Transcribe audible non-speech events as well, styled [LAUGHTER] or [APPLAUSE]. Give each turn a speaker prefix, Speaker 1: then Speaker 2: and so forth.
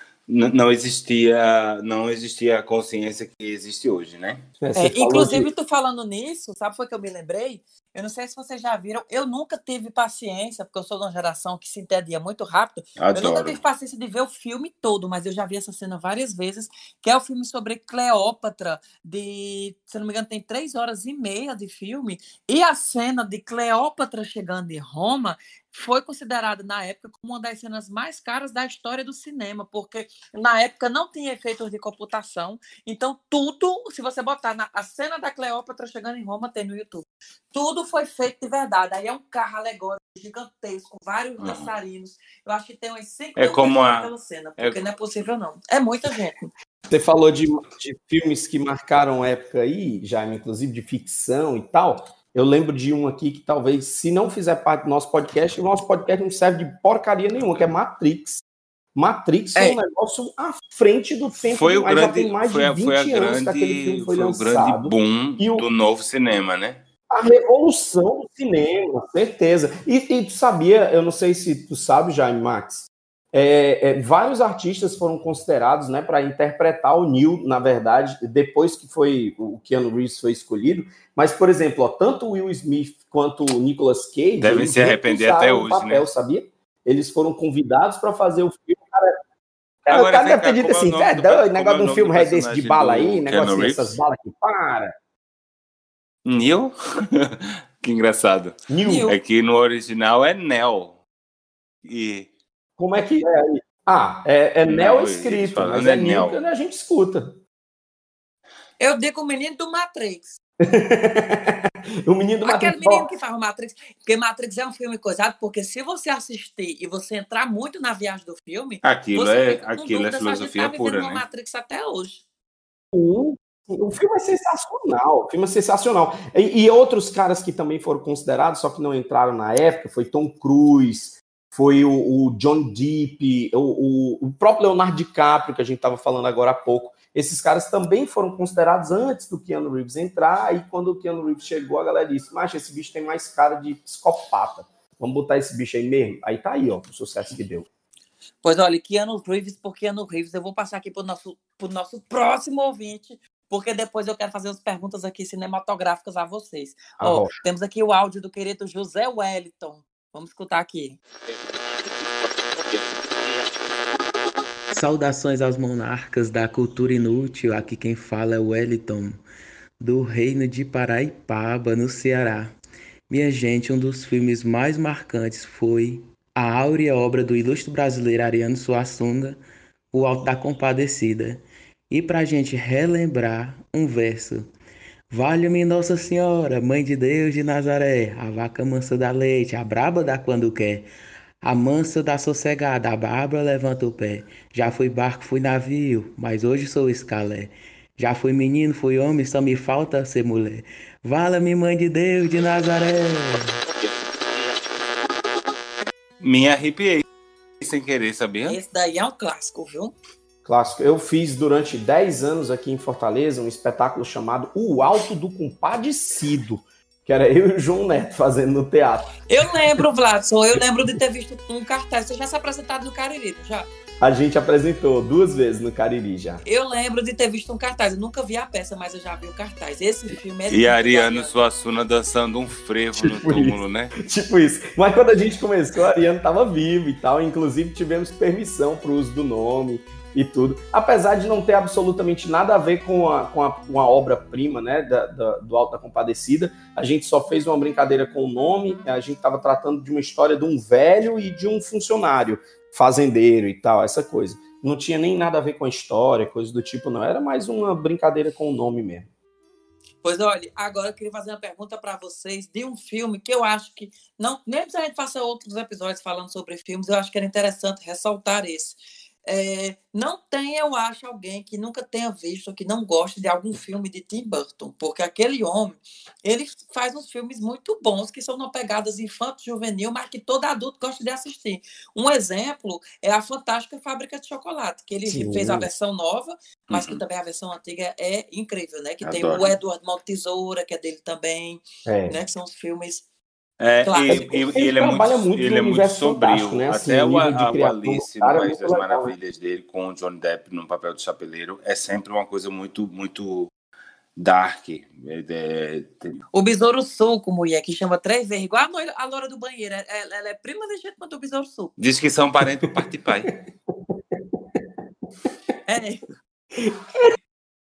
Speaker 1: não existia, não existia a consciência que existe hoje, né?
Speaker 2: É,
Speaker 3: inclusive,
Speaker 2: de-
Speaker 3: tu falando nisso, sabe foi que eu me lembrei? Eu não sei se vocês já viram, eu nunca tive paciência, porque eu sou de uma geração que se entendia muito rápido. Eu nunca
Speaker 1: Adoro.
Speaker 3: tive paciência de ver o filme todo, mas eu já vi essa cena várias vezes, que é o filme sobre Cleópatra, de, se não me engano, tem três horas e meia de filme, e a cena de Cleópatra chegando em Roma foi considerada na época como uma das cenas mais caras da história do cinema, porque na época não tinha efeitos de computação, então tudo, se você botar na, a cena da Cleópatra chegando em Roma, tem no YouTube. Tudo foi feito de verdade. Aí é um carro alegórico gigantesco, vários
Speaker 1: Uhum.
Speaker 3: dançarinos. Eu acho que tem umas cinco
Speaker 1: É
Speaker 3: mil
Speaker 1: como
Speaker 3: pessoas
Speaker 1: a-
Speaker 3: naquela cena,
Speaker 1: é
Speaker 3: porque não é possível não. É muita gente.
Speaker 2: Você falou de, de filmes que marcaram época aí, Jaime, inclusive de ficção e tal. Eu lembro de um aqui que talvez, se não fizer parte do nosso podcast, o nosso podcast não serve de porcaria nenhuma, que é Matrix. Matrix é,
Speaker 3: É.
Speaker 2: um negócio à frente do tempo,
Speaker 1: Foi o
Speaker 2: mas já
Speaker 1: grande,
Speaker 2: tem mais
Speaker 1: foi, a-
Speaker 2: de 20
Speaker 1: foi a
Speaker 2: anos que aquele
Speaker 1: grande,
Speaker 2: filme foi,
Speaker 1: foi o
Speaker 2: lançado.
Speaker 1: grande boom
Speaker 2: E o-
Speaker 1: do novo cinema, né?
Speaker 2: A revolução do cinema, certeza. E, e tu sabia, eu não sei se tu sabe, Jaime Max, é, é, vários artistas foram considerados né, para interpretar o Neil, na verdade, depois que foi o Keanu Reeves foi escolhido. Mas, por exemplo, ó, tanto o Will Smith quanto o Nicolas Cage
Speaker 1: Devem se arrepender até hoje,
Speaker 2: papel,
Speaker 1: né?
Speaker 2: sabia? Eles foram convidados para fazer o filme. Cara, cara,
Speaker 1: Agora,
Speaker 2: o cara deve ter dito
Speaker 1: é o
Speaker 2: assim: é
Speaker 1: do-
Speaker 2: doido,
Speaker 1: é
Speaker 2: negócio de um filme desse de bala aí, negócio dessas balas que para.
Speaker 1: Neil? [LAUGHS] que engraçado.
Speaker 2: Neil.
Speaker 3: Neil.
Speaker 1: É que no original é Neo. E
Speaker 2: Como é que é aí? Ah, é, é Neo
Speaker 1: Não,
Speaker 2: escrito, mas
Speaker 1: né,
Speaker 2: é Neo
Speaker 1: Neo.
Speaker 2: que a gente escuta.
Speaker 3: Eu digo o menino do Matrix. [LAUGHS]
Speaker 2: o menino do
Speaker 3: Aquele
Speaker 2: Matrix.
Speaker 3: menino que faz o Matrix. Porque Matrix é um filme coisado, porque se você assistir e você entrar muito na viagem do filme,
Speaker 1: Aquilo
Speaker 3: você
Speaker 1: é,
Speaker 3: fica com
Speaker 1: aquilo é filosofia
Speaker 3: tá vivendo
Speaker 1: pura, né?
Speaker 3: Matrix até hoje.
Speaker 2: Sim, O filme é sensacional, o filme é sensacional. E, e outros caras que também foram considerados, só que não entraram na época, foi Tom Cruise, foi o, o John Depp, o, o, o próprio Leonardo DiCaprio, que a gente estava falando agora há pouco. Esses caras também foram considerados antes do Keanu Reeves entrar, e quando o Keanu Reeves chegou, a galera disse, mas esse bicho tem mais cara de psicopata. Vamos botar esse bicho aí mesmo? Aí tá aí, ó, o sucesso que deu.
Speaker 3: Pois olha, Keanu Reeves por Keanu Reeves, eu vou passar aqui para o nosso, pro nosso próximo ouvinte, porque depois eu quero fazer umas perguntas aqui cinematográficas a vocês. Temos aqui o áudio do querido José Wellington. Vamos escutar aqui.
Speaker 4: Saudações aos monarcas da cultura inútil. Aqui quem fala é o Wellington, do reino de Paraipaba, no Ceará. Minha gente, um dos filmes mais marcantes foi a áurea obra do ilustre brasileiro Ariano Suassuna, O Alto da Compadecida. E pra gente relembrar um verso. Valha-me Nossa Senhora, Mãe de Deus de Nazaré, a vaca mansa dá leite, a braba dá quando quer. A mansa dá sossegada, a bárbara levanta o pé. Já fui barco, fui navio, mas hoje sou escalé. Já fui menino, fui homem, só me falta ser mulher. Vala-me, mãe de Deus de Nazaré.
Speaker 1: Me arrepiei sem querer, sabia?
Speaker 3: Esse daí é um clássico, viu?
Speaker 2: Clássico. Eu fiz durante 10 anos aqui em Fortaleza um espetáculo chamado O Alto do Compadecido, que era eu e o João Neto fazendo no teatro.
Speaker 3: Eu lembro, Vladson, eu lembro de ter visto um cartaz. Você já se apresentado no Cariri, já?
Speaker 2: A gente apresentou duas vezes no Cariri já.
Speaker 3: Eu lembro de ter visto um cartaz. Eu nunca vi a peça, mas eu já vi o cartaz. Esse filme é
Speaker 1: E Ariano Suassuna dançando um frevo no túmulo, né? [LAUGHS]
Speaker 2: Tipo isso. Mas quando a gente começou, Ariano estava vivo e tal. Inclusive, tivemos permissão para o uso do nome e tudo. Apesar de não ter absolutamente nada a ver com a, com a, com a obra-prima né, da, da- do Alto da Compadecida, a gente só fez uma brincadeira com o nome. A gente estava tratando de uma história de um velho e de um funcionário, fazendeiro e tal, essa coisa. Não tinha nem nada a ver com a história, coisa do tipo, não. Era mais uma brincadeira com o nome mesmo.
Speaker 3: Pois olha, agora eu queria fazer uma pergunta para vocês de um filme que eu acho que não, mesmo se a gente faça outros episódios falando sobre filmes, eu acho que era interessante ressaltar esse. É, não tem, eu acho, alguém que nunca tenha visto, que não goste de algum filme de Tim Burton, porque aquele homem, ele faz uns filmes muito bons, que são uma pegadas infanto-juvenil, mas que todo adulto gosta de assistir. Um exemplo é a Fantástica Fábrica de Chocolate, que ele
Speaker 2: Sim.
Speaker 3: fez a versão nova, mas que
Speaker 1: Uhum.
Speaker 3: também a versão antiga é incrível, né? Que tem
Speaker 1: Adoro.
Speaker 3: o Eduardo Mão Tesoura, que é dele também,
Speaker 2: É.
Speaker 3: né? Que são os filmes
Speaker 1: É,
Speaker 3: Claro.
Speaker 1: e, e-
Speaker 2: Ele
Speaker 1: ele é muito,
Speaker 2: muito
Speaker 1: ele é muito
Speaker 2: fantástico, né? Assim,
Speaker 1: Até
Speaker 2: o
Speaker 1: o,
Speaker 2: de
Speaker 1: a, o
Speaker 2: do
Speaker 1: Alice no
Speaker 2: é
Speaker 1: País das
Speaker 2: legal, né?
Speaker 1: Maravilhas dele com o Johnny Depp no papel do chapeleiro é sempre uma coisa muito, muito dark. É- é- tem-
Speaker 3: O Besouro Suco, mulher, que chama três vezes, igual a, noira- a Loura do Banheiro. Ela, ela é prima legítima do Besouro Suco.
Speaker 1: Diz que são parentes por parte de pai.
Speaker 3: É.